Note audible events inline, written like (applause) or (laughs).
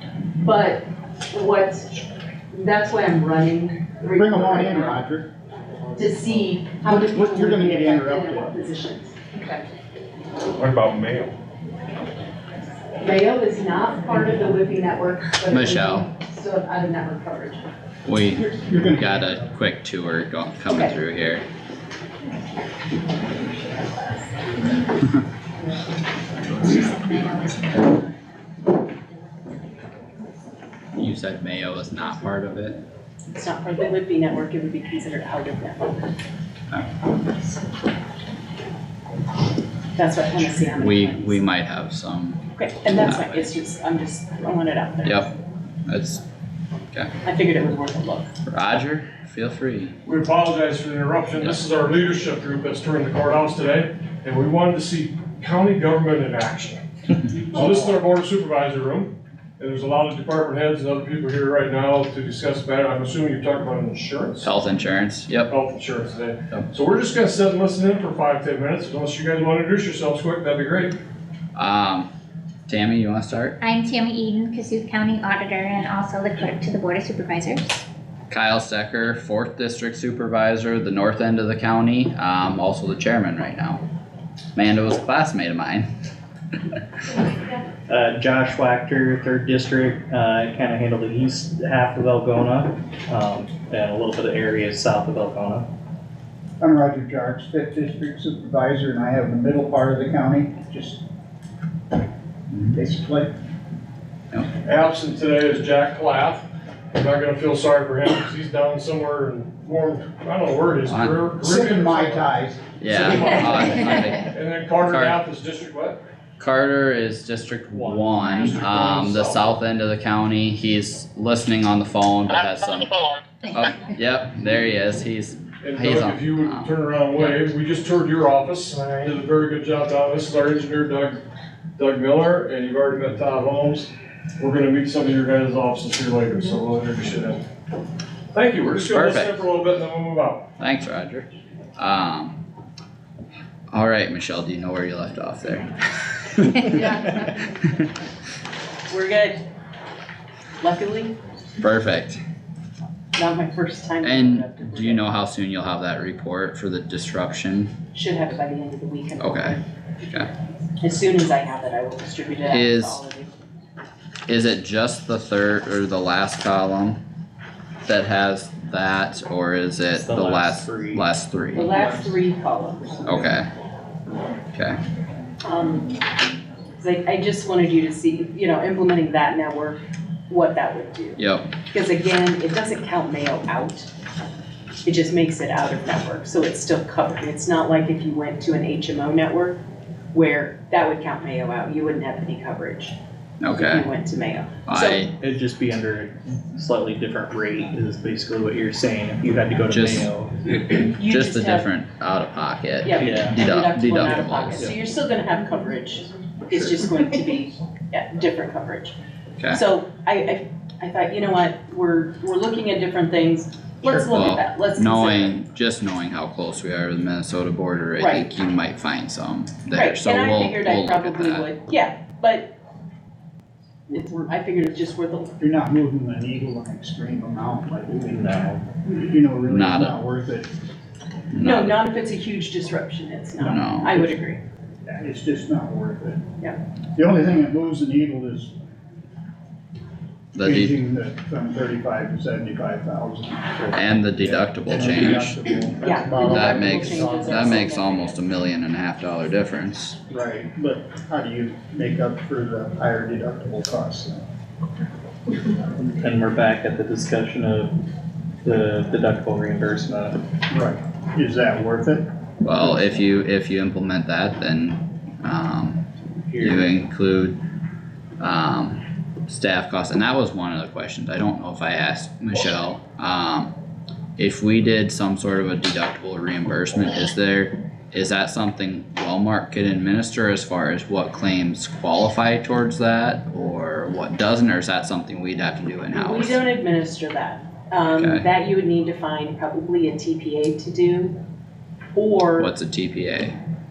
But what, that's why I'm running. Bring them on in, Roger. To see how many What- people what- you're would gonna be get affected in interrupted. what positions. What about mail? Mayo is not part of the WIPI network, but. Michelle. Still out of network coverage. We You're you're gonna. got a quick tour go- coming Okay. through here. You said Mayo was not part of it? It's not part of the WIPI network, it would be considered out of network. That's what Hennessy. I'm- We, we might have some, Okay, and that's fine, it's just, I'm just throwing it out there. yep. That's I figured it was worth a look. Roger, feel free. We apologize for the interruption. This is our leadership group that's touring the courthouse today, and we wanted to see county government in action. So this is our board supervisor room, and there's a lot of department heads and other people here right now to discuss that. I'm assuming you're talking about insurance, Health insurance, yep. health insurance today. Yep. So we're just gonna sit and listen in for five, ten minutes. Unless you guys wanna introduce yourselves quick, that'd be great. Um, Tammy, you wanna start? I'm Tammy Eden, Cassuth County Auditor and also the clerk to the Board of Supervisors. Kyle Stecker, fourth district supervisor, the north end of the county, um, also the chairman right now. Amanda was a classmate of mine. Uh, Josh Wachter, third district, uh, kind of handle the east half of Elgona, um, and a little bit of areas south of Elgona. I'm Roger Jarks, fifth district supervisor, and I have the middle part of the county, just basically. Absent today is Jack Plath. I'm not gonna feel sorry for him, because he's down somewhere in warm, I don't know where it is, On- Carib- Sipping Caribbean. Mai Tais. Yeah. uh, on- on the- And then Carter Sorry. Knapp is district what? Carter is District One. One, District um, one, the south. south end of the county. He's listening on the phone, but has some. Oh, yep, there he is. He's, And He's on- Doug, if you um, would turn around and wave, we just toured your office, did a very good job down, this is our engineer Doug, Doug Miller, and you've already met Todd Holmes. We're gonna meet some of your guys' offices here later, so we'll introduce you then. Thank you, we're just gonna listen Perfect. for a little bit and then we'll move out. thanks, Roger. Um, all right, Michelle, do you know where you left off there? (laughs) We're good. Luckily, Perfect. not my first time. And do you know how soon you'll have that report for the disruption? Should have it by the end of the week. Okay. As soon as I have it, I will distribute it out to Is- all of you. Is it just the third or the last column that has that, or is It's it the last, three. last three? The last three columns. Okay. Okay, Um, like, I just wanted you to see, you know, implementing that network, what that would do. yep, Because again, it doesn't count mail out. It just makes it out of network, so it's still covered. It's not like if you went to an HMO network where that would count mail out, you wouldn't have any coverage if okay. you went to mail. I, It'd just be under a slightly different rate is basically what you're saying, if you had to go to Just- Mayo. You just the have- different out of pocket. Yeah. Yeah, Deduct- Deductible and out of Deductibles, pocket, so you're still gonna have coverage. It's just going to be, yeah, different coverage. Okay. So I, I, I thought, you know what, we're, we're looking at different things. Let's look Well, at that, let's. consider it. knowing, just knowing how close we are to the Minnesota border, I Right. think you might find some there, Right, so and I we'll, figured we'll I look at probably that. would, yeah, but it's, wor- I figured it's just worth a, You're not moving the needle an extreme amount, like, no, you know, really, it's Not a- not worth it. no, not if it's a huge disruption, it's not. No, I would agree. It's just not worth it. Yeah. The only thing that moves the needle is the, de- changing the, from thirty-five to seventy-five thousand. and the deductible change, Yeah, that Deductible makes, changes are that makes significant. almost a million and a half dollar difference. Right, but how do you make up for the higher deductible costs? then? and we're back at the discussion of the deductible reimbursement. Right, is that worth it? Well, if you, if you implement that, then, um, you Here, include, um, staff costs, and that was one of the questions, I don't know if I asked Michelle, um, if we did some sort of a deductible reimbursement, is there, is that something Walmart could administer as far as what claims qualify towards that, or what doesn't, or is that something we'd have to do We in-house? don't administer that. Um, Okay. that you would need to find probably a TPA to do, or What's a TPA?